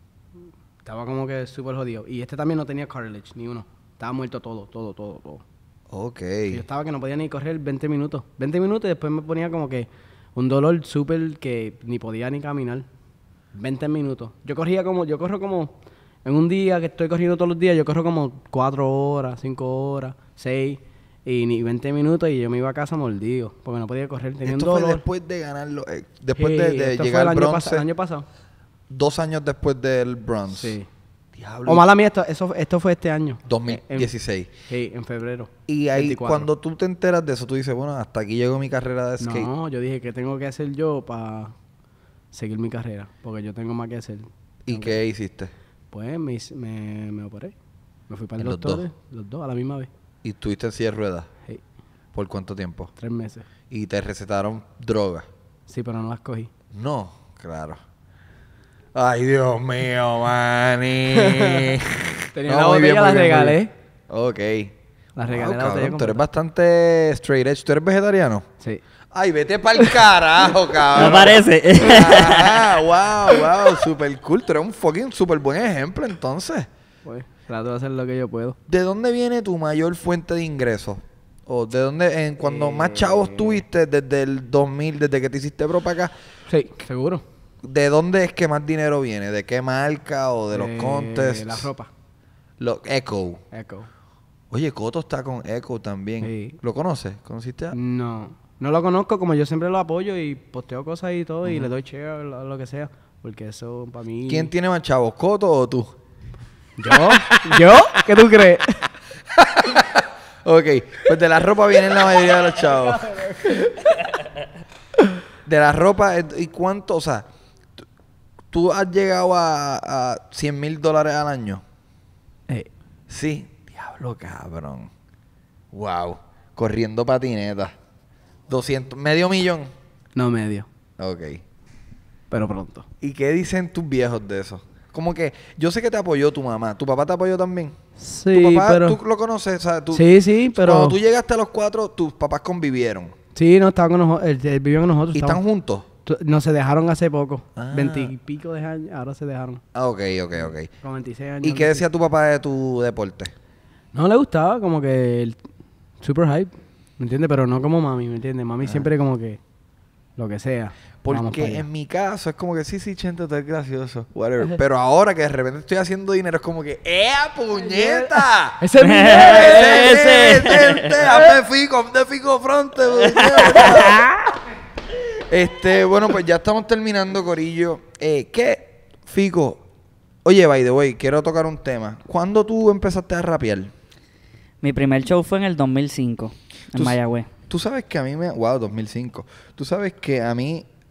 estaba como que súper jodido. Y este también no tenía cartilage, ni uno. Estaba muerto todo, todo, todo, todo. Ok. Y Yo estaba que no podía ni correr 20 minutos. 20 minutos y después me ponía como que un dolor súper que ni podía ni caminar. 20 minutos. Yo corría como, yo corro como, en un día que estoy corriendo todos los días, yo corro como 4 horas, 5 horas, 6 y ni 20 minutos y yo me iba a casa mordido porque no podía correr. Tenía un Esto fue dolor. después de ganarlo. eh, después de, Sí, de esto fue llegar el al año, bronce. el año pasado. Dos años después del bronce. Sí. Diablo. O mala mía, esto, eso, esto fue este año. 2016. En, sí, en febrero. Y ahí, 24. cuando tú te enteras de eso, tú dices, bueno, hasta aquí llegó mi carrera de skate. No, yo dije que tengo que hacer yo para seguir mi carrera, porque yo tengo más que hacer. ¿Y qué hiciste? Pues me, me, me operé. Me fui para el ¿En los doctor, dos? los dos a la misma vez. ¿Y estuviste en silla de ruedas? Sí, ¿Por cuánto tiempo? tres meses. ¿Y te recetaron droga? Sí, pero no las cogí. No, claro. Ay, Dios mío, Manny. Tenía No, la muy botella, bien, la bien, regalé. Ok. La Wow, regalé la cabrón, botella tú eres bastante straight edge. ¿Tú eres vegetariano? Sí. Ay, vete pa'l carajo, cabrón. No parece. Ajá, wow, wow, super cool. Tú eres un fucking super buen ejemplo, entonces. Pues, trato de hacer lo que yo puedo. ¿De dónde viene tu mayor fuente de ingresos? ¿O de dónde, en, cuando más Eh. chavos tuviste desde el 2000, desde que te hiciste pro para acá? Sí, seguro. ¿De dónde es que más dinero viene? ¿De qué marca o de los Eh, contests? La ropa. Lo, Echo. Echo. Oye, Coto está con Echo también. Sí. ¿Lo conoces? ¿Conociste? a- No. No lo conozco, como yo siempre lo apoyo y posteo cosas y todo y le doy share, lo, lo que sea. porque eso para mí... ¿Quién tiene más chavos, Coto o tú? ¿Yo? ¿Yo? ¿Qué tú crees? Ok, pues de la ropa vienen la mayoría de los chavos. De la ropa, eh, ¿y cuánto? O sea, ¿tú has llegado a, a 100 mil dólares al año? Eh, Sí. Diablo, cabrón. Wow. Corriendo patineta. 200, medio millón. no medio, Ok. pero pronto. ¿Y qué dicen tus viejos de eso? Como que yo sé que te apoyó tu mamá. ¿Tu papá te apoyó también? Sí, ¿Tu papá, pero... tú lo conoces? O sea, tú, Sí, sí, pero... Cuando tú llegaste a los cuatro, tus papás convivieron. Sí, no, estaba con nosotros, él, él vivió con nosotros. ¿Y están juntos? No, se dejaron hace poco. Ah. Veintipico de años, ahora se dejaron. Ah, ok, ok, ok. Con 26 años. ¿Y qué decía tu papá de tu deporte? No le gustaba, como que el super hype, ¿me entiendes? Pero no como mami, ¿me entiendes? Mami siempre como que lo que sea. Porque en mi caso es como que sí, sí, Chente, tú eres gracioso. Whatever. Pero ahora que de repente estoy haciendo dinero, es como que ¡Ea, puñeta! ¡Ese es mi ¡Ese! Ese. ¡Ese! ¡Hazme fico! ¡Hazme fico fronte! Este, bueno, pues ya estamos terminando, Corillo. Eh, ¿Qué, Fico? Oye, by the way, quiero tocar un tema. ¿Cuándo tú empezaste a rapear? Mi primer show fue en el 2005, en Mayagüez. Tú sabes que a mí me... Wow, 2005. Tú sabes que a mí,